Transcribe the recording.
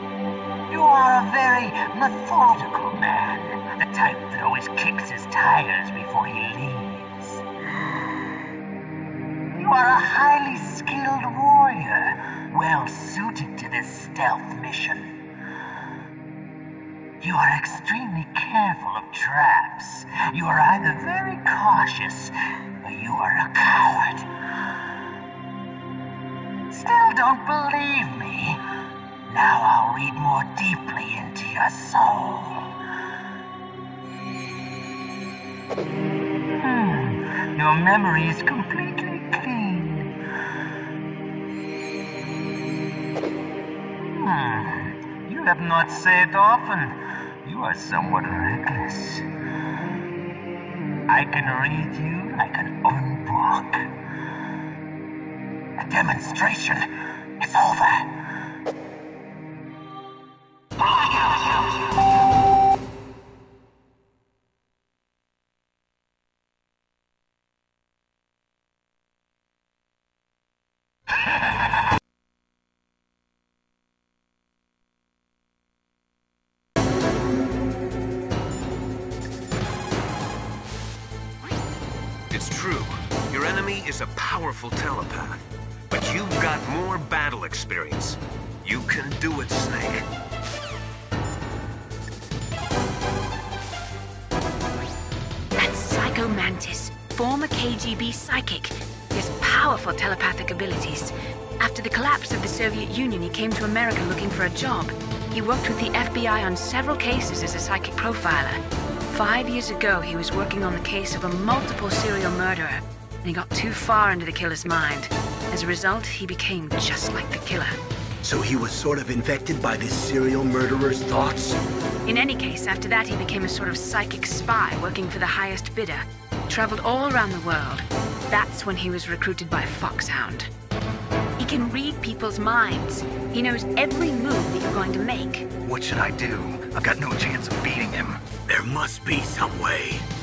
You are a very methodical man, the type that always kicks his tires before he leaves. You are a highly skilled warrior, well suited to this stealth mission. You are extremely careful of traps. You are either very cautious, or you are a coward. Still don't believe me? Now I'll read more deeply into your soul. Hmm, your memory is completely clean. Hmm, you have not saved often. You are somewhat reckless. I can read you like an open book. Demonstration is over. It's true. Your enemy is a powerful telepath. You've got more battle experience. You can do it, Snake. That's Psycho Mantis, former KGB psychic. Has powerful telepathic abilities. After the collapse of the Soviet Union, he came to America looking for a job. He worked with the FBI on several cases as a psychic profiler. Five years ago, he was working on the case of a multiple serial murderer, and he got too far into the killer's mind. As a result, he became just like the killer. So he was sort of infected by this serial murderer's thoughts? In any case, after that, he became a sort of psychic spy working for the highest bidder. Traveled all around the world. That's when he was recruited by Foxhound. He can read people's minds. He knows every move that you're going to make. What should I do? I've got no chance of beating him. There must be some way.